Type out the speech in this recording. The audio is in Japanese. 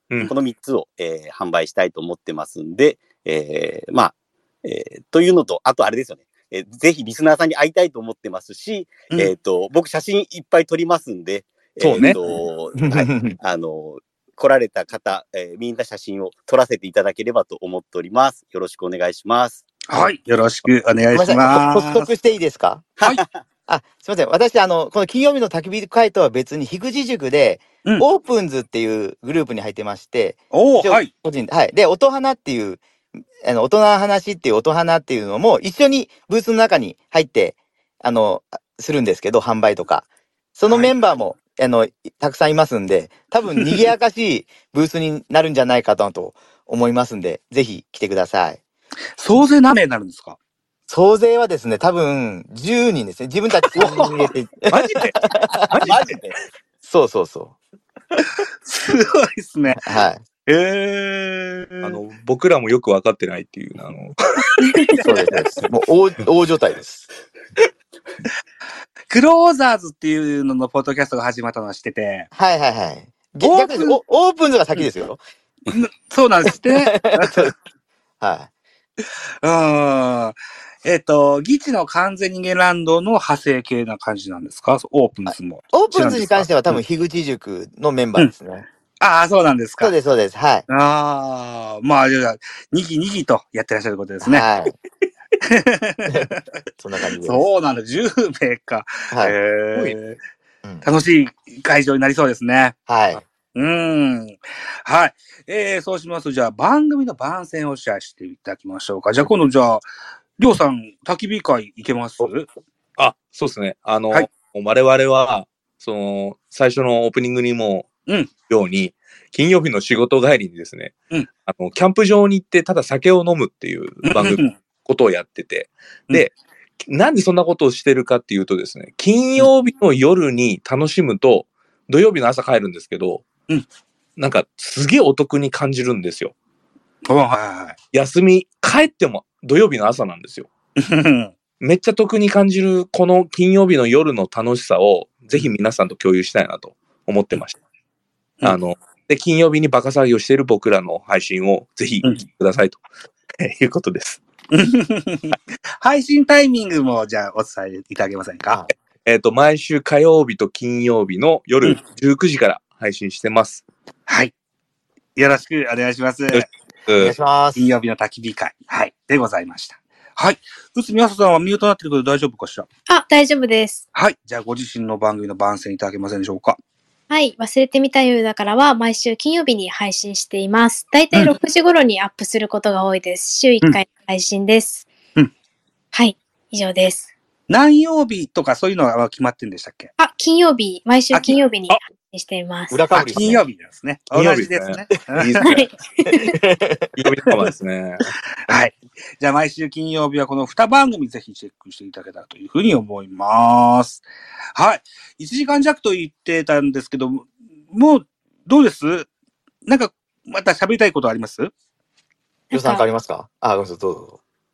うんこの3つを、えー販売したいと思ってますんで、えーまあ、えーというのと、あとあれですよね。えーぜひリスナーさんに会いたいと思ってますし、うんえっ、と、僕写真いっぱい撮りますんで、そうねえーとはい、あの、来られた方、えーみんな写真を撮らせていただければと思っております。よろしくお願いします。はい。よろしくお願ごいめんしなさい、ま補補す。足していいですかはい。あ、すみません。私、あの、この金曜日の焚き火会とは別に、樋口塾で、うんオープンズっていうグループに入ってまして、お一ー、応はい。個人で、はい。で、音花っていう、あの、大人の話っていう音花っていうのも、一緒にブースの中に入って、あの、するんですけど、販売とか。そのメンバーも、あの、たくさんいますんで、多分賑やかし いブースになるんじゃないかなと思いますんで、ぜひ来てください。総勢何名になるんですか総勢はですね、多分10人ですね。自分たち3人入れて、マジで マジでマジで そうそうそすごいですね。う。はい。えあー。の、僕らもよくわかってないっていう、あの、 そうです、そうです。もう大、大所帯です。クローザーズっていうののポッドキャストが始まったのは知ってて、 はいはいはい。げオープン逆ですおオープンズが先ですよ。そうなんです ね。はうーん。えっ、と、ギチの完全人間ランドの派生系な感じなんですかそうオープンスも。い。オープンズに関しては多う分、樋口塾のメンバーですね。ああ、そうなんですそか。うです、そうです。はい。ああ、まあ、じゃあ、2期2期とやってらっしゃることですね。はい。そんな感じです。そうなんだ。10名か。はい。へえうん楽しい会場になりそうですね。はい。うーん。はい。えー、そうしますと、じゃあ、番組の番宣をシェアしていただきましょうか。じゃあ、今度、じゃあ、りょうさん、焚き火会行けますあ、そうですね。あの、はいもう我々は、その、最初のオープニングにも、うんように、金曜日の仕事帰りにですね、うんあの、キャンプ場に行って、ただ酒を飲むっていう番組、ことをやってて。で、なんでそんなことをしてるかっていうとですね、金曜日の夜に楽しむと、土曜日の朝帰るんですけど、うんなんかすげえお得に感じるんですよ。うんはいは休み、帰っても土曜日の朝なんですよ。いはい。めっちゃ得に感じるこの金曜日の夜の楽しさをぜひ皆さんと共有したいなと思ってました。うんあの、で、金曜日にバカ騒ぎをしている僕らの配信をぜひ聞いてくださいと、 いうことです。配信タイミングもじゃあお伝えいただけませんかえっ、と、毎週火曜日と金曜日のうん夜19時から配信してます。はい。よろしくお願いします。ろしおう願いんします金。曜日の焚き火会。はい。でございました。はい。うつみやささんはミュートになってるけど大丈夫かしらあ、大丈夫です。はい。じゃあご自身の番組の番宣いただけませんでしょうかはい。忘れてみた夜だからは毎週金曜日に配信しています。だいたい6時頃にアップすることが多いです。週1回の配信です。うんはい。以上です。何曜日とかそういうのは決まってんでしたっけあ、金曜日、毎週あき金曜日にあ配信しています。裏かあ、ぶりですね金曜日なんですね。同金曜日じですね。いいですはね。い。金曜日仲間ですね。はい。じゃあ毎週金曜日はこの2番組ぜひチェックしていただけたらというふうに思います。はい。1時間弱と言ってたんですけども、もうどうですなんかまた喋りたいことありますな予ん算変わか、りますかあ、ごめんなさい、どうぞ。